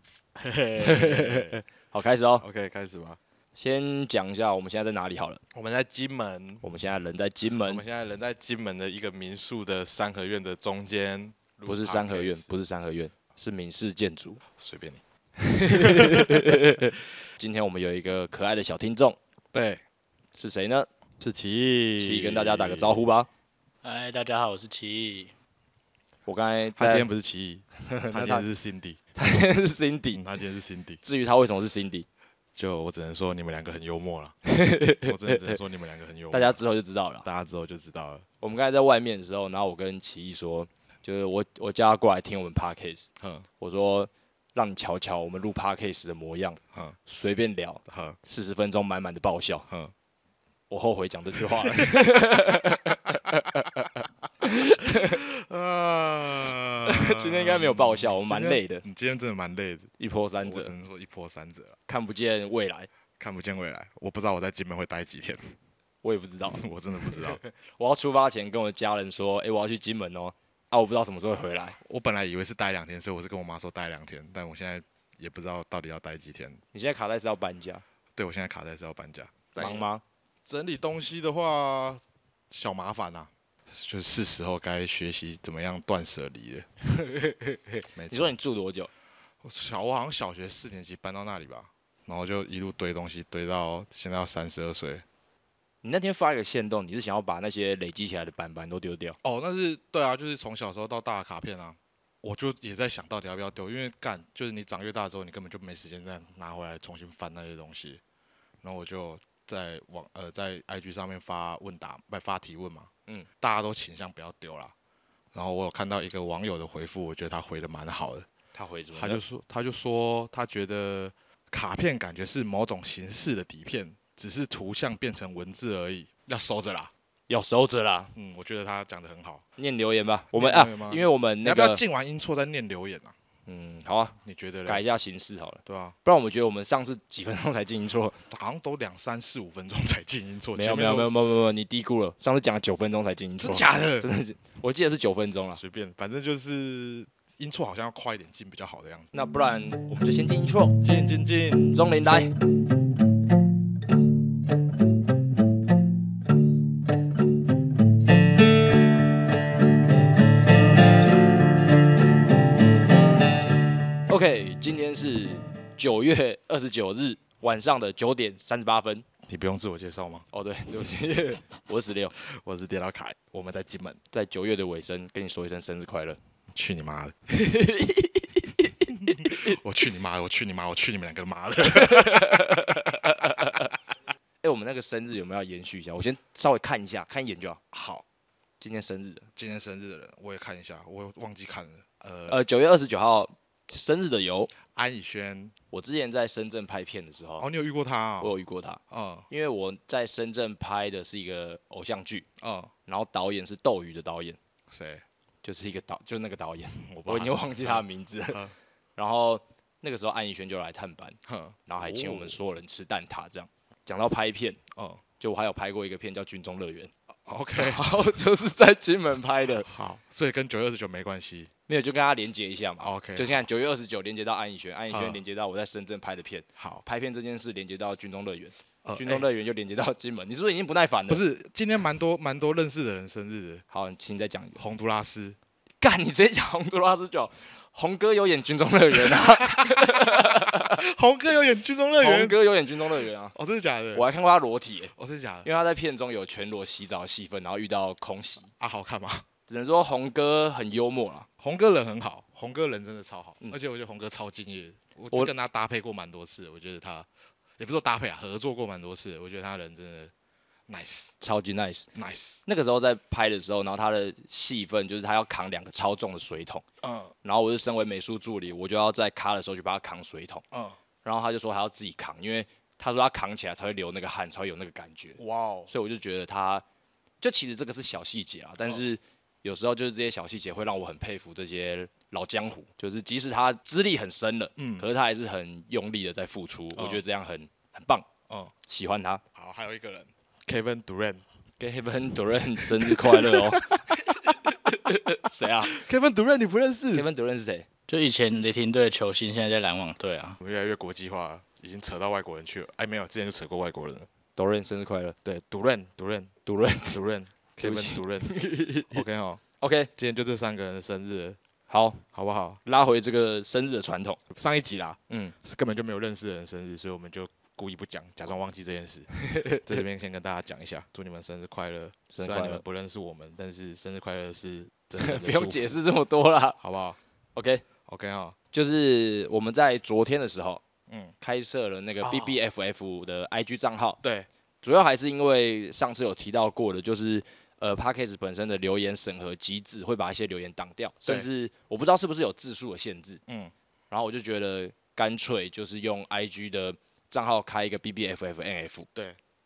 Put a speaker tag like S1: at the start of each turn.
S1: 嘿嘿嘿
S2: 好，开始哦。
S1: ，OK，开始吧。
S2: 先讲一下我们现在在哪里好了。
S1: 我们在金门，
S2: 我们现在人在金
S1: 我
S2: 门
S1: 们，现在人在金门的一个民宿的三合院的中间，录
S2: 不是三合院
S1: podcast，
S2: 不是三合院，是民事建筑。
S1: 随便你。
S2: 今天我们有一个可爱的小听众，
S1: 对，
S2: 是谁呢？
S1: 是奇艺，
S2: 琪跟大家打个招。呼吧。
S3: 嗨，大家好，我是奇艺。
S2: 我刚才
S1: 他今天
S2: 在
S1: 不是奇艺， 他今天是 Cindy，
S2: 是
S1: 嗯
S2: Cindy，
S1: 他今天是 Cindy。
S2: 至于他为什么是 Cindy，
S1: 就我只能说你们两个很幽默 了，我真的只能说你们两个很幽默。
S2: 大家之后就知道了啦。
S1: 大家之后就知道了。
S2: 我们刚才在外面的时候，然后我跟奇艺说，就是我我叫他过来听我们 podcast，
S1: 哼
S2: 我说让你瞧瞧我们录 podcast 的模样，
S1: 哼
S2: 随便聊，
S1: 哼
S2: 四十分钟满满的爆笑。
S1: 哼，
S2: 我后悔讲这句话了。
S1: 啊
S2: 今天应该没有爆笑，我蛮累的，
S1: 你今天真的蛮累的，
S2: 一波
S1: 我
S2: 三
S1: 只
S2: 折，
S1: 能说一波三折了，
S2: 看不见未来，
S1: 看不见未来。我不知道我在金门会待几天，
S2: 我也不知道。
S1: 我真的不知道。
S2: 我要出发前跟我的家人说，诶，我要去金门哦，啊，我不知道什么时候会回来。
S1: 我本来以为是待两天，所以我是跟我妈说待两天，但我现在也不知道到底要待几天。
S2: 你现在卡在是要搬家，
S1: 对我现在卡在是要搬家，
S2: 忙吗？
S1: 整理东西的话，小麻烦啦、啊就是是时候该学习怎么样断舍离 了。没
S2: 你说
S1: 错，
S2: 你住多久？
S1: 我小我好像小学四年级搬到那里吧，然后就一路堆东西，堆到现在要三十二岁。
S2: 你那天发一个线动，你是想要把那些累积起来的板板都丢掉？
S1: 哦，那是对啊，就是从小时候到大的卡片啊，我就也在想到底要不要丢，因为干就是你长越大之后，你根本就没时间再拿回来重新翻那些东西。然后我就在网呃在 IG 上面发问答，不发提问嘛，
S2: 嗯，
S1: 大家都倾向不要丢啦。然后我有看到一个网友的回复，我觉得他回的蛮好的，
S2: 他回什么呢？
S1: 他就说他就说他觉得卡片感觉是某种形式的底片，只是图像变成文字而已，要收着啦。
S2: 要收着啦，
S1: 嗯，我觉得他讲的很好。
S2: 念留言吧。我们
S1: 念
S2: 啊
S1: 留言吗，
S2: 因为我们
S1: 你
S2: 那
S1: 要不要
S2: 个，
S1: 进完音错再念留言啊？
S2: 嗯，好啊，
S1: 你觉得
S2: 改
S1: 嘞？
S2: 一下形式好了，
S1: 对啊，
S2: 不然我们觉得我们上次几分钟才进行错。
S1: 好像都两三四五分钟才进音错，
S2: 没有
S1: 前
S2: 没
S1: 面
S2: 有
S1: 都
S2: 没有，没有没有，你低估了，上次讲了九分钟才进行错
S1: 真。假的？
S2: 真的是，我记得是九分钟了。
S1: 随便，反正就是音错好像要快一点进比较好的样子。
S2: 那不然我们就先进音错，
S1: 进进进，
S2: 钟林来。OK，今天是九月二十九日晚上的九点三十八分。
S1: 你不用自我介绍吗？
S2: 哦，对，对不起，我是十六，
S1: 我是跌倒凯，我们在金门。
S2: 在九月的尾声跟你说一声生日快乐。
S1: 去你妈的！ 我去你妈的！我去你妈！我去你们两个妈的！
S2: 哎、我们那个生日有没有要延续一下？我先稍微看一下，看一眼就好。
S1: 好，
S2: 今天生日了，
S1: 今天生日的人我也看一下，我忘记看了。呃，
S2: 呃，九月二十九号生日的有，
S1: 安以轩，
S2: 我之前在深圳拍片的时候，
S1: 哦，你有遇过他啊
S2: 我？有遇过他，
S1: 嗯
S2: 因为我在深圳拍的是一个偶像剧，
S1: 嗯，
S2: 然后导演是斗鱼的导演，
S1: 谁？
S2: 就是一个导，就是那个导演，
S1: 我不
S2: 我已
S1: 知
S2: 经
S1: 道
S2: 忘记他的名 字
S1: 嗯
S2: 了。然后那个时候安以轩就来探班，
S1: 哼，
S2: 然后还请我们
S1: 哦
S2: 所有人吃蛋挞这样。讲到拍片，
S1: 哦
S2: 就我还有拍过一个片叫《军中乐园》，
S1: ，OK，
S2: 然后就是在金门拍的，
S1: 好，呃所以跟九月二十九没关系。
S2: 没有就跟他连接一下嘛。
S1: OK，
S2: 就像九月二十九连接到安以轩，安以轩
S1: 嗯
S2: 连接到我在深圳拍的片，
S1: 好。
S2: 拍片这件事连接到军中乐园，
S1: 呃
S2: 军中
S1: 哎
S2: 乐园就连接到金门。你是哦不是已经不耐烦了？
S1: 不是今天蛮多蛮多认识的人生日的，
S2: 好，请你再讲一个。
S1: 洪都拉斯
S2: 干，你直接讲洪都拉斯就好。红哥有演《军中乐园》啊，
S1: 洪哥有演《军中乐
S2: 红哥有演《军中乐园》啊，
S1: 哦，真的假的？
S2: 我还看过他裸体耶、
S1: 哦，真的假的
S2: 因为他在片中有全裸洗澡的戏份，然后遇到空袭，
S1: 啊？好看吗？
S2: 只能说红哥很幽默啊啦。
S1: 洪哥人很好，洪哥人真的超好，
S2: 嗯
S1: 而且我觉得洪哥超敬业的，
S2: 我
S1: 我跟他搭配过蛮多次，我觉得他也不是说搭配啊，合作过蛮多次，我觉得他人真的 nice
S2: 超级 nice。
S1: nice，
S2: 那个时候在拍的时候，然后他的戏份就是他要扛两个超重的水桶，
S1: 嗯
S2: 然后我是身为美术助理，我就要在咖的时候去帮他扛水桶，
S1: 嗯，
S2: 然后他就说他要自己扛，因为他说他扛起来才会流那个汗，才会有那个感觉。
S1: 哇哦，
S2: 所以我就觉得他，就其实这个是小细节啊，但是有时候就是这些小细节会让我很佩服这些老江湖，就是即使他资历很深了，
S1: 嗯
S2: 可是他还是很用力的在付出，我
S1: 哦
S2: 觉得这样很很棒，
S1: 嗯，
S2: 喜欢他。
S1: 好，还有一个人 Kevin Durant，
S2: 给 Kevin Durant 生日快乐哦。 谁啊
S1: Kevin Durant 你不认识？
S2: ？Kevin Durant 是谁？
S3: 就以前雷霆队的球星，现在在篮网队啊。
S1: 我们越来越国际化了，已经扯到外国人去了。哎，没有，之前就扯过外国人了。
S2: d u r a n 生日快乐
S1: 对，Durant，Durant，Durant，Durant。
S2: ，Durant。对 不
S1: Kevin
S2: 起
S1: Durant，OK 哦，
S2: OK，
S1: 今天就这三个人的生日，
S2: 好，
S1: 好不好？
S2: 拉回这个生日的传统。
S1: 上一集啦，
S2: 嗯，
S1: 是根本就没有认识的人生日，所以我们就故意不讲，假装忘记这件 事。在这边先跟大家讲一下，祝你们生日快乐！
S2: 生
S1: 虽
S2: 日
S1: 然
S2: 快
S1: 你们
S2: 乐，
S1: 不认识我们，但是生日快乐是真正的
S2: 不用
S1: 祝福
S2: 解，释这么多啦。
S1: 好不好
S2: OK，
S1: ？OK 哦，
S2: 就是我们在昨天的时候
S1: 嗯，
S2: 开设了那个
S3: 哦
S2: BBFF 的 IG 账号，
S1: 对，
S2: 主要还是因为上次有提到过的，就是呃 p a c k a g e 本身的留言审核机制会把一些留言挡掉，
S1: 对
S2: 甚至我不知道是不是有字数的限制。
S1: 嗯，
S2: 然后我就觉得干脆就是用 IG 的账号开一个 BBFFNF。
S1: 对，